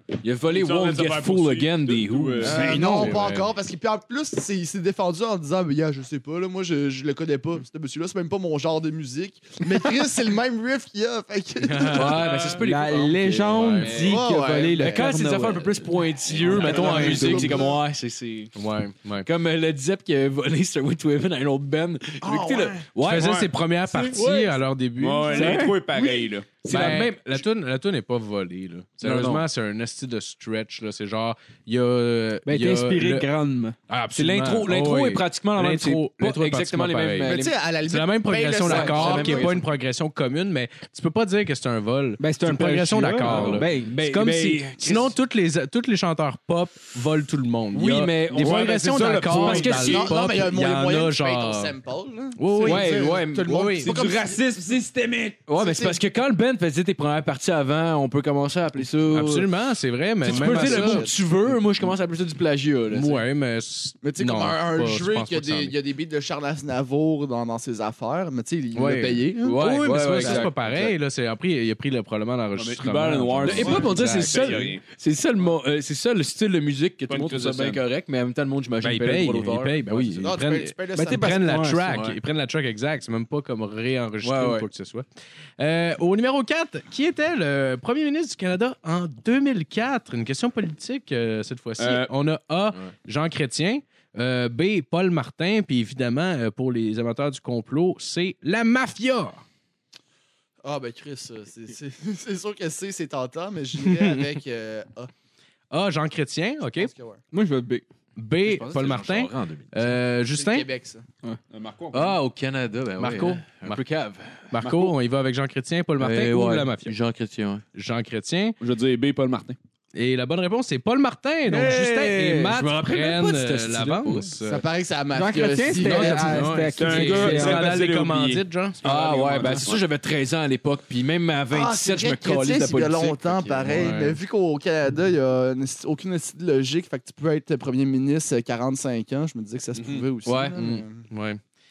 Il a volé Tu en train Won't de te Get faire Full poursuivre. Again des Ou, Who. euh, Euh, Ben non, non. pas Ouais. encore, parce qu'il puis en plus, c'est- il s'est défendu en disant, mais gars, je sais pas, là, moi, je, je le connais pas, ce monsieur-là, c'est même pas mon genre de musique. Mais Chris, c'est le même riff qu'il a, fait que... Ouais, ben ça se peut les La fois. légende Ouais. dit qu'il a Ouais, volé ouais. le Mais quand Père c'est des Noël. affaires un peu plus pointilleux, mettons en Ouais. musique, c'est comme ouais, c'est- c'est. Ouais, ouais. Comme euh, le Zep qui a volé Stairway to Heaven à un autre band. J'ai écouté le- Il Ouais, faisait ouais. ses premières parties ouais. à leur début. Ouais, l'intro est pareil, là. c'est Ben, la même. La toune, la toune n'est pas volée. Là. Sérieusement, c'est un esti de stretch. là. C'est genre, il y a. euh, Ben, il y t'es a inspiré le- grandement. Ah, C'est absolument. l'intro. L'intro Oh, oui. est pratiquement la même. L'intro- C'est pas l'intro est exactement les pratiquement mêmes. pareil. Mais les tu sais, à la limite, C'est la même paye Ben, le progression sac. c'est la d'accord, même qui n'est pas progression. une progression commune, mais tu peux pas dire que c'est un vol. Ben, c'est une progression plagiat. d'accord, là. Ben, ben, C'est comme ben, si. Chris- Sinon, tous les, tous les chanteurs pop volent tout le monde. Il y Oui, a mais Des on- ouais, progressions c'est ça, le d'accord. point. Parce que dans si- le non, pop, non, mais il y a il y moyen, moyen en que a tu payes ton genre. sample, là. oui, C'est- ouais, c'est- ouais, tout le monde- ouais. c'est C'est pas comme si- systémique. Ouais, mais c'est parce que quand le band faisait tes premières parties avant, on peut commencer à appeler ça. Absolument, c'est vrai, mais Tu sais, tu même peux à dire le ça- mot que tu veux, moi je commence à appeler ça du plagiat. là, tu sais. Ouais, mais. Mais tu sais, non, comme un, un pas- je jeu pense qu'il y, a pas que ça des- en est. il y a des beats de Charles Aznavour dans, dans ses affaires, mais tu sais, il il Ouais. l'a payé. hein. Ouais, oui, mais ouais, c'est pas- ouais, ça, c'est exact. pas pareil. Là, c'est, après, il a pris le, probablement l'enregistrement. Hubert and Ward, Et pas pour dire, c'est le Exact. y a seul. rien. C'est le seul mo- euh, c'est le seul style de musique que tout Pas le une monde trouve cause de ça bien scène. correct, mais en même temps, le monde, j'imagine, Ben, ils paye le payent, droit ils d'auteur. payent, ben Ouais, oui. c'est Ils ça. Non, Ah, tu prennent, payes- tu payes le ben, tu sais, sample. ils prennent la Ouais, c'est track, vrai. ils prennent la track exacte, c'est même pas comme réenregistré Ouais, ou ouais. quoi que ce soit. Euh, au numéro 4, qui était le premier ministre du Canada en 2004? Une question politique euh, cette fois-ci. Euh, On a A, Jean Chrétien, euh, B, Paul Martin, puis évidemment, euh, pour les amateurs du complot, c'est la mafia. Ah, ben Chris, euh, c'est- c'est c'est sûr que c'est, c'est tentant, mais j'irais avec. euh, ah, A, Jean Chrétien, je OK. pense que ouais. Moi, je veux B. B, Je pensais que Paul c'était Martin. Jean Charest en 2000. Euh, C'est le Justin, Québec, ça. Euh, Marco, Ah, au Canada, ben ouais, Marco. hein. Un Mar- peu cave. Marco, on y va avec Jean Chrétien, Paul Martin Euh, ou ouais, la mafia. Jean Chrétien, ouais. Jean Chrétien. Je veux dire B, Paul Martin. Et la bonne réponse, c'est Paul Martin. Donc, Hey! Justin et Matt Je me rappelais même prennent pas de ce euh, style-là. l'avance. Ça paraît que c'est à ma Jean Chrétien, c'était non, ah, c'est- c'était un qui, gars, c'est- c'est- Ah, Scandale des facile à commandites, genre. Ah ouais, ben c'est sûr, j'avais 13 ans à l'époque, puis même Ah, à 27, je me calais de la c'est il y a politique. longtemps, Fait que, pareil. ouais. Mais vu qu'au Canada, il n'y a une- aucune étude logique, fait que tu peux être premier ministre à 45 ans, je me disais que ça se pouvait aussi. Ouais. là, Mhm. mais- Ouais.